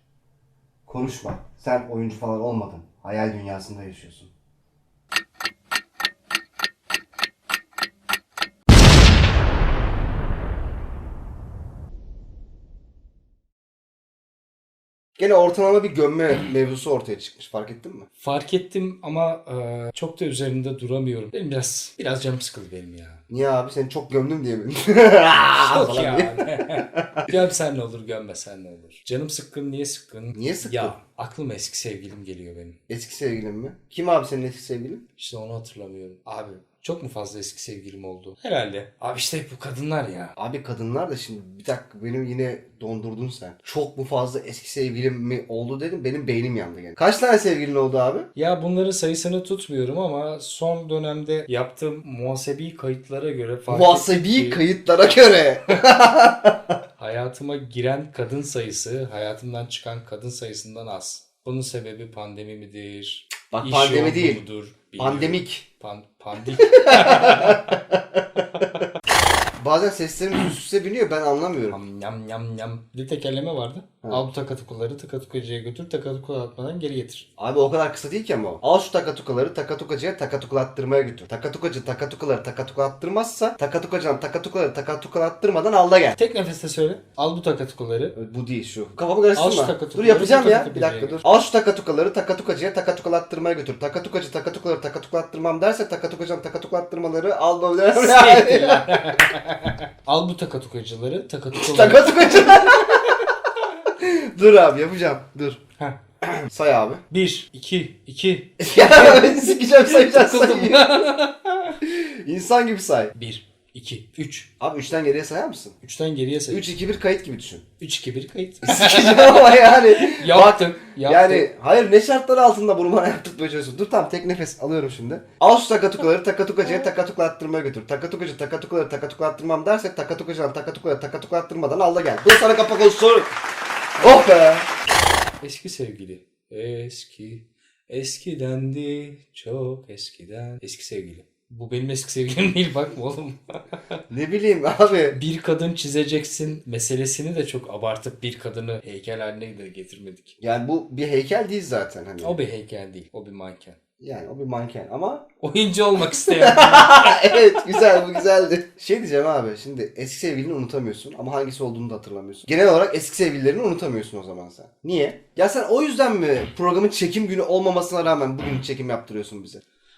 Konuşma. Sen oyuncu falan olmadın. Hayal dünyasında yaşıyorsun. Gene ortalama bir gömme mevzusu ortaya çıkmış. Fark ettin mi? Fark ettim ama e, çok da üzerinde duramıyorum. Benim biraz biraz canım sıkıldı benim ya. Niye abi seni çok gömdüm diye mi? Yok Falan diye. ya. Gömsen ne olur gömmesen ne olur. Canım sıkkın niye sıkkın? Niye sıkkın? Ya aklıma eski sevgilim geliyor benim. Eski sevgilin mi? Kim abi senin eski sevgilin? İşte onu hatırlamıyorum. Abi çok mu fazla eski sevgilim oldu? Herhalde. Abi işte hep bu kadınlar ya. Abi kadınlar da şimdi bir dakika benim yine dondurdun sen. Çok mu fazla eski sevgilim mi oldu dedim benim beynim yandı gene. Kaç tane sevgilin oldu abi? Ya bunların sayısını tutmuyorum ama son dönemde yaptığım muhasebi kayıtlara göre fark Muhasebi ettim kayıtlara göre. hayatıma giren kadın sayısı hayatımdan çıkan kadın sayısından az. Bunun sebebi pandemi midir? Bak İş pandemi değil. mudur? Bilmiyorum. Pandemik. Pan, pandik. Bazen seslerim üst üste biniyor ben anlamıyorum. Yam yam yam. Bir tekerleme vardı. Al bu takatukuları takatukacıya götür takatuka atmadan geri getir. Abi o kadar kısa değil ki ama o. Al şu takatukaları takatukacıya takatuklattırmaya götür. Takatukacı takatukaları takatuklattırmazsa takatukacıdan takatukaları takatuklattırmadan al da gel. Tek nefeste söyle. Al bu takatukuları. Bu değil şu. Kafamı Al şu karıştırma. takatukaları, Dur yapacağım ya. takatukaları Bir dakika dur. Al şu takatukaları takatukacıya takatuklattırmaya götür. Takatukacı takatukaları takatuklattırmam derse takatukacan takatuklattırmaları al da Al bu takatukacıları takatukaları. Takatukacı. dur abi yapacağım. Dur. Heh. Say abi. 1, 2, 2. ya ben sikeceğim sayacağım sayayım. İnsan gibi say. 1, 2, 3. Abi 3'ten geriye sayar mısın? 3'ten geriye say. 3 2 1 kayıt gibi düşün. 3, 2, 1 kayıt. Sikeceğim ama yani. Yaptık. Yaptık. Yani hayır ne şartlar altında bunu bana yaptırmaya çalışıyorsun. Dur tamam tek nefes alıyorum şimdi. Al şu takatukaları takatukacıya takatuklattırmaya götür. Takatukacı takatukaları takatuklattırmam derse takatukacadan takatukaları takatuklattırmadan al da gel. Dur sana kapak olsun. Oh be. Eski sevgili. Eski. Eskidendi. Çok eskiden. Eski sevgili. Bu benim eski sevgilim değil bakma oğlum. Ne bileyim abi. bir kadın çizeceksin meselesini de çok abartıp bir kadını heykel haline de getirmedik. Yani bu bir heykel değil zaten hani. O bir heykel değil. O bir manken. Yani o bir manken ama Oyuncu olmak isteyen. evet güzel bu güzeldi. Şey diyeceğim abi şimdi eski sevgilini unutamıyorsun ama hangisi olduğunu da hatırlamıyorsun. Genel olarak eski sevgililerini unutamıyorsun o zaman sen. Niye? Ya sen o yüzden mi programın çekim günü olmamasına rağmen bugün çekim yaptırıyorsun bize?